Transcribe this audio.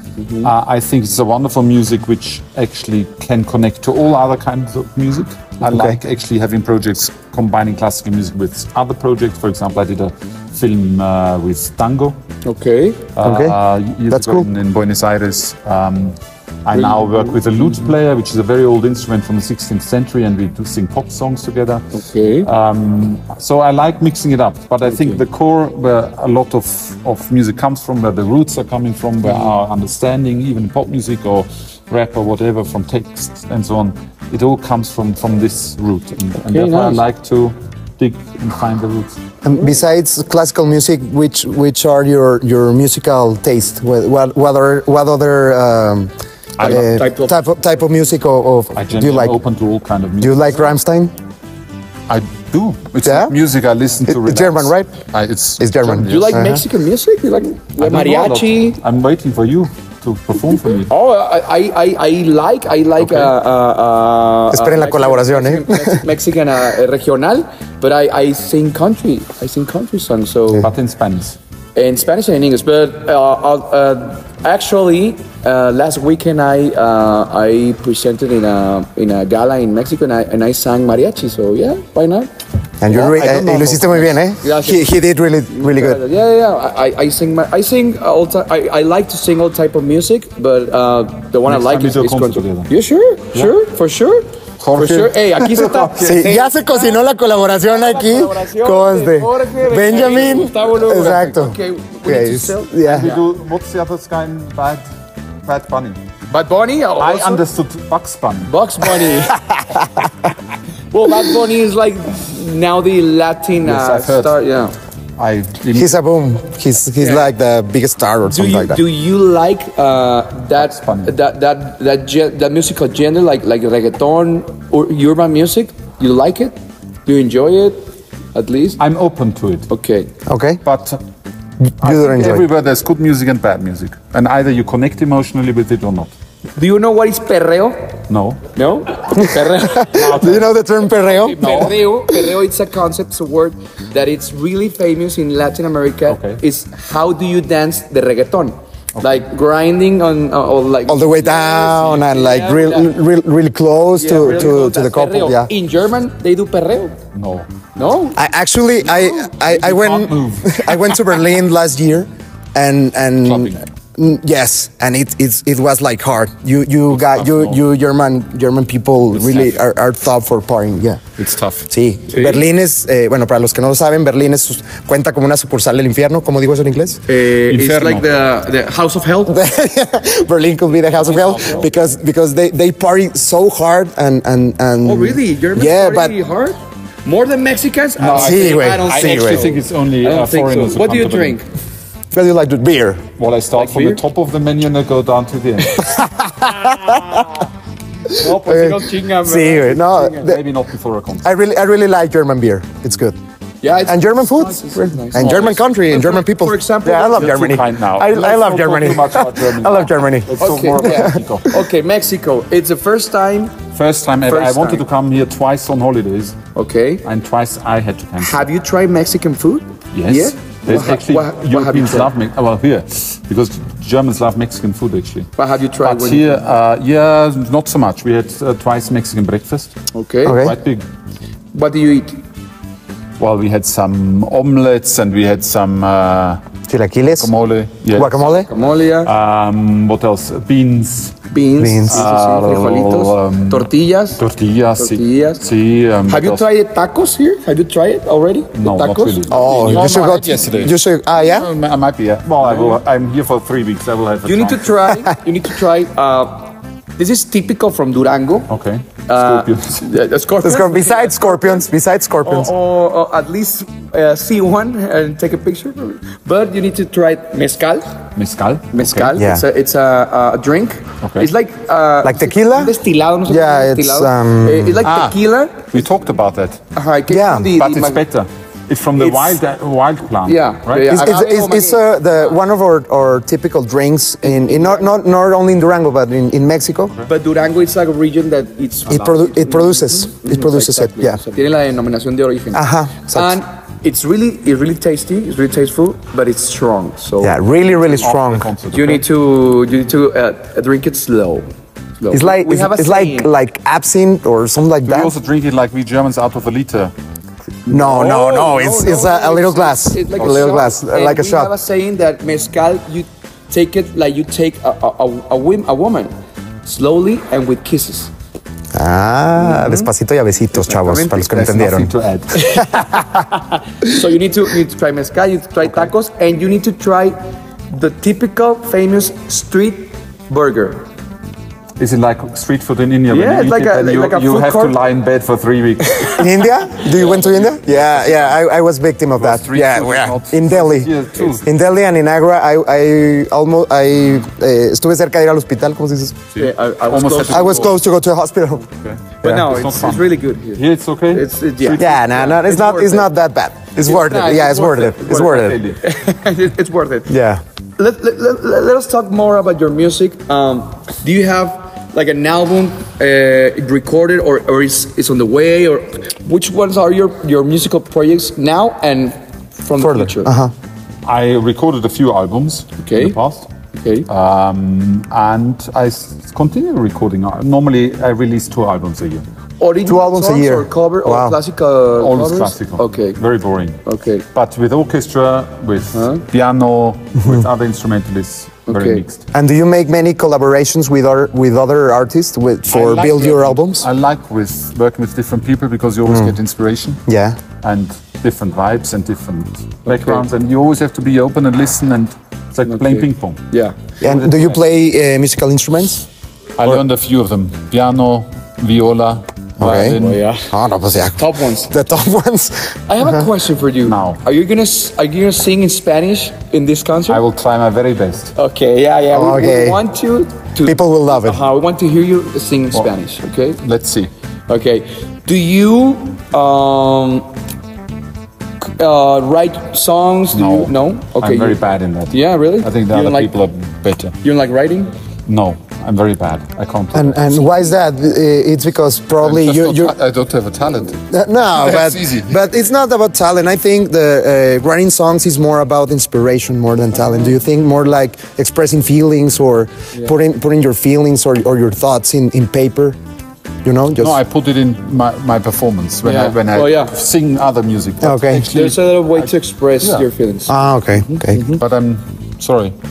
Uh, I think it's a wonderful music which actually can connect to all other kinds of music. I like actually having projects combining classical music with other projects. For example, I did a film uh, with tango. Okay. Okay. Uh, years That's ago cool. in, in Buenos Aires. Um, I now work with a lute player, which is a very old instrument from the 16th century, and we do sing pop songs together. Okay. Uh, Um, so I like mixing it up, but I think the core where a lot of, of music comes from, where the roots are coming from, Mm-hmm. where our understanding, even pop music or rap or whatever, from text and so on, it all comes from, from this root. And, and Okay, therefore I nice. like to dig and find the roots. And besides classical music, which which are your your musical taste? What what, what are what other um, uh, type of- type of type of music or, I or do generally you like? am open to all kind of music. Do you like Rammstein? I do. It's Yeah? not music I listen to. It- relax. German, right? I, it's, It's German. Do you like Uh-huh. Mexican music? You like I don't know a lot. mariachi? I'm waiting for you to perform for me. Oh, I, I, I, I like, I like. Uh, uh, uh, Esperen la Mexican- colaboración, eh? Mexican, Mexican uh, regional, but I, I sing country. I sing country songs. So But in Spanish. in Spanish and in English. But uh, uh, actually, uh, last weekend I uh, I presented in a in a gala in Mexico and I and I sang mariachi. So yeah, why not? And you Yeah, re- I don't eh, know lo hiciste muy bien, eh? Gracias. He, he did really really Yeah, good. yeah, yeah. I, I- I sing my, I sing all ti- I, I like to sing all type of music, but uh, the one Next I like time we is, do a is concert country. together. You sure? Sure, for sure. For Jorge. sure. Hey, aquí se está. Sí, Hey, Eh, ya se cocinó la colaboración aquí colaboración con de este Jorge, de Karim, Benjamin. Gustavo Lugo. Exacto. Okay, we need to Okay, sell- yeah. We do, what's the other guy in Bad, bad Bunny? Bad Bunny. I also- understood Bugs Bunny. Bugs Bunny. well, Bad Bunny is like now the Latin Yes, uh, I've heard. star. Yeah. I didn't. He's a boom. He's he's like the biggest star or Do something you like that. do you like uh, that, Bugs Bunny. that that that gen- that musical genre like like reggaeton or urban music? You like it? Do you enjoy it? At least. I'm open to it. Okay. okay. But I You don't think enjoy. it. everywhere there's good music and bad music. And either you connect emotionally with it or not. Do you know what is perreo? No. No. Perreo. Do you know the term perreo? Perreo, perreo, it's a concept, it's a word that it's really famous in Latin America. Okay. It's how do you dance the reggaeton? Like grinding on, uh, or like all the way down and like real, real, really close to, really to, close, to the that's couple. perreo. Yeah. In German, they do perreo. No. No. I actually, I, I, I went, I went to Berlin last year, and and Clubbing. Mm, yes, and it it's, it was like hard. You you got you you German German people really are, are thought for partying. Yeah. It's tough. Sí. Berlín es, eh, bueno, para los que no lo saben, Berlín es, cuenta como una sucursal del infierno. ¿Cómo digo eso en inglés? Eh, it's like the, the house of hell. Berlin could be the house of hell because because they, they party so hard and and and. oh, really? Germans yeah, party but hard? More than Mexicans? No, I think- güey. I don't I See, I think actually wait. think it's only I uh, don't think foreigners. so. who What do come you to Berlin. drink? what do you like to beer? Well, I start from beer? the top of the menu and I go down to the end. Oh, no, pues Eh, no chingan, sí, ¿verdad? güey, no, Chingan. the- Maybe not before a concert. I really I really like German beer. It's good. Yeah, it's, And German it's food nice, it's really- nice. and Oh, German it's- country and for- German people. For example, yeah, I love You're too Germany. kind now. I, I Let's love not talk Germany. too much about Germany. I love Germany. Let's talk Okay. more about Mexico. Okay, Mexico. It's the first time. First time ever. First I wanted time. to come here twice on holidays, Okay. and twice I had to cancel. Have you tried Mexican food? Yes. Yeah? There's What ha- actually what ha- what have you Europeans tried? love me- well here because Germans love Mexican food actually. What have you tried? But When here, uh, yeah, not so much. We had uh, twice Mexican breakfast, okay. Okay. quite big. What do you eat? Well, we had some omelets and we had some uh, Chilaquiles. guacamole. Yes. Guacamole. Camolia, Um, what else? Beans, beans, beans. uh, sí, sí, sí, frijolitos, um, tortillas. tortillas. sí. Tortillas. Sí, um, have what you else? tried tacos here? Have you tried it already? The No, not tacos? really. Oh, No, you should no, I go. had yesterday. You should. Ah, yeah. I might be. Yeah. Well, I will, I'm here for three weeks. I will have. A You need to chance. try. you need to try. Uh, this is typical from Durango. Okay. Uh, Scorpions. the- the scorpions. Let's go. Besides scorpions, besides or, scorpions. or- or at least uh, see one and take a picture. But you need to try mezcal. mezcal. Mezcal. Yeah. It's a, it's a, a drink. Okay. It's like uh, Like tequila? Destilado, no sé Yeah, cómo es it's, destilado. um, Eh, it's like Ah. tequila. We talked about that, Ajá, que Yeah. es the- but the it's mag- better. It's from the It's- wild uh, wild plant, Yeah, right? yeah, It's, oh. I- it's, it's, I- it's uh, the, one of our, our typical drinks in, in not, not, not only in Durango, but in, in Mexico. But Durango it's like a region that it's Mm-hmm. It, produ- it produces, it produces it, Exactly. yeah. O sea, tiene la denominación de origen. Ajá, exacto. And it's really it's really tasty, it's really tasteful, but it's strong. So Yeah, really, really Oh, strong. you need to you need to uh, drink it slow. Slow. It's like, we it's, have a it's like, saying. like absinthe or something like We that. also drink it like we Germans out of a liter. No, no, no. Oh, no, It's no, it's no, a, a little glass, It's, it's like a little shot. glass, uh, And like a we have a shot. saying that mezcal, you take it like you take a a, a, a, wim- a woman, slowly and with kisses. Ah, Mm-hmm. despacito y a besitos, chavos, para los que no There's nothing entendieron. to add. So you need to you need to try mezcal, you need to try tacos, and you need to try the typical famous street burger. Is it like street food in India? Yeah, when it's you like eat it a- and you, like a you food have court. to lie in bed for three weeks. In India? Do you went to India? Yeah, yeah. I, I was victim of that. street Yeah, food is yeah. not- In Delhi. Yeah, true. In Delhi and in Agra, I, I almost, I eh, estuve cerca de ir al hospital, ¿cómo se dice? Yeah, I, I was Almost close, had I was close to go to a hospital. but no, It's it's, not it's, fun. really good. Here. Here it's okay. It's it, yeah. Yeah, no, no, it's, not, worth it's it. not that bad. It's, worth nice, it. Yeah, it's worth it. It's worth it. It- it's worth it. Yeah. Let, let, let, let- let us talk more about your music. Um, do you have like an album uh, recorded or, or is, is on the way or which ones are your, your musical projects now and from Further. the future? Uh-huh. I recorded a few albums Okay. in the past. Okay. Um, and I s- continue recording. Uh, Normally, I release two albums a year. Original Two albums a songs year. or cover or Wow. classical Always covers? classical. Okay. Very boring. Okay. But with orchestra, with piano, with other instrumentalists, very Okay. mixed. And do you make many collaborations with, our, with other artists with, for I like build your working- albums? I like with working with different people because you always get inspiration. yeah. and different vibes and different backgrounds. And you always have to be open and listen. And it's like playing ping pong. Yeah. And do you play uh, musical instruments? I learned a few of them: piano, viola, violin. Oh, no, pues ya. Top ones. The top ones. I have Uh-huh. a question for you. Now. Are you gonna s- are you gonna sing in Spanish in this concert? I will try my very best. Okay, yeah, yeah. we- Okay. We want to, to People will love it. Uh-huh, we want to hear you sing in Spanish. Okay. Let's see. Okay. Do you um c- uh, write songs? Do No, You, no. Okay. I'm very you, bad in that. Yeah, really. I think the you other don't like, people are better. You don't like writing? No, I'm very bad. I can't. And, and why is that? I- It's because probably I'm just you. not- you I don't have a talent. no, but, That's easy. but it's not about talent. I think the uh, writing songs is more about inspiration more than talent. Do you think more like expressing feelings or putting, putting your feelings or, or your thoughts in, in paper? You know, just. No, I put it in my, my performance when I Yeah. when I Oh, yeah. sing other music. But Okay. Actually, There's another way to express Yeah. your feelings. Ah, okay, Mm-hmm. okay. but I'm sorry.